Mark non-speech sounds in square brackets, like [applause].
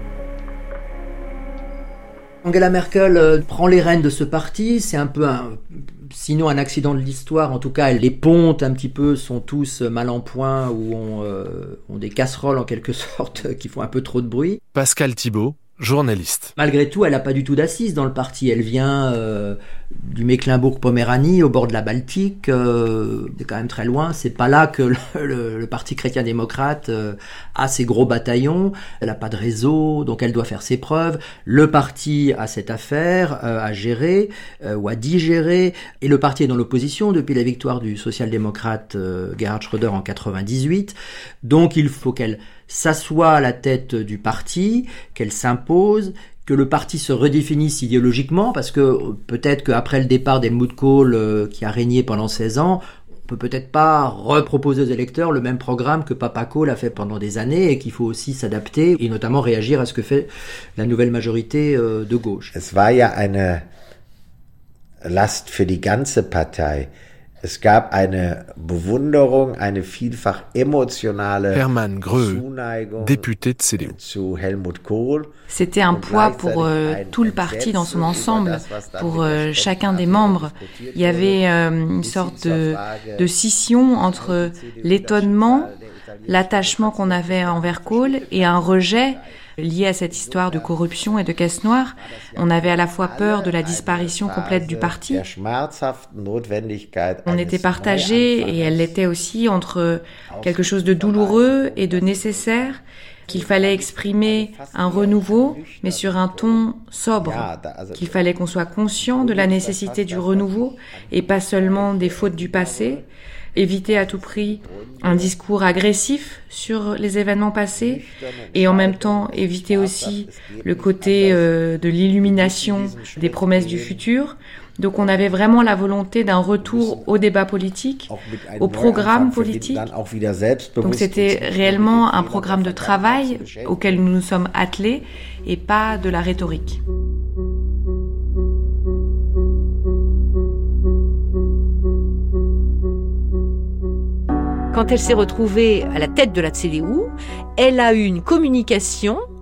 Angela Merkel euh, prend les rênes de ce parti, c'est un peu un, sinon un accident de l'histoire, en tout cas les pontes un petit peu sont tous mal en point ou ont, euh, ont des casseroles en quelque [laughs] sorte qui font un peu trop de bruit. Pascal Thibault, journaliste. Malgré tout, elle n'a pas du tout d'assise dans le parti. Elle vient euh, du Mecklembourg-Poméranie, au bord de la Baltique. Euh, c'est quand même très loin. C'est pas là que [laughs] le, parti chrétien-démocrate euh, a ses gros bataillons. Elle n'a pas de réseau, donc elle doit faire ses preuves. Le parti a cette affaire euh, à gérer ou à digérer. Et le parti est dans l'opposition depuis la victoire du social-démocrate Gerhard Schröder en 98. Donc il faut qu'elle s'assoit à la tête du parti, qu'elle s'impose, que le parti se redéfinisse idéologiquement, parce que peut-être qu'après le départ d'Helmut Kohl, euh, qui a régné pendant 16 ans, on peut peut-être pas reproposer aux électeurs le même programme que Papa Kohl a fait pendant des années et qu'il faut aussi s'adapter et notamment réagir à ce que fait la nouvelle majorité euh, de gauche. Es war ja eine Last für die ganze Partei. Es gab eine Bewunderung, eine vielfach emotionale Hermann Greux, Zuneigung député de CDU. zu Helmut Kohl. C'était un poids pour euh, tout le parti dans son ensemble, pour euh, chacun des membres. Il y avait euh, une sorte de, de scission entre l'étonnement, l'attachement qu'on avait envers Kohl et un rejet lié à cette histoire de corruption et de caisse noire. On avait à la fois peur de la disparition complète du parti. On était partagés et elle l'était aussi entre quelque chose de douloureux et de nécessaire qu'il fallait exprimer un renouveau, mais sur un ton sobre, qu'il fallait qu'on soit conscient de la nécessité du renouveau et pas seulement des fautes du passé, éviter à tout prix un discours agressif sur les événements passés et en même temps éviter aussi le côté euh, de l'illumination des promesses du futur. Donc on avait vraiment la volonté d'un retour au débat politique, au programme politique. Donc c'était réellement un programme de travail auquel nous nous sommes attelés et pas de la rhétorique. Quand elle s'est retrouvée à la tête de la CDU, elle a eu une communication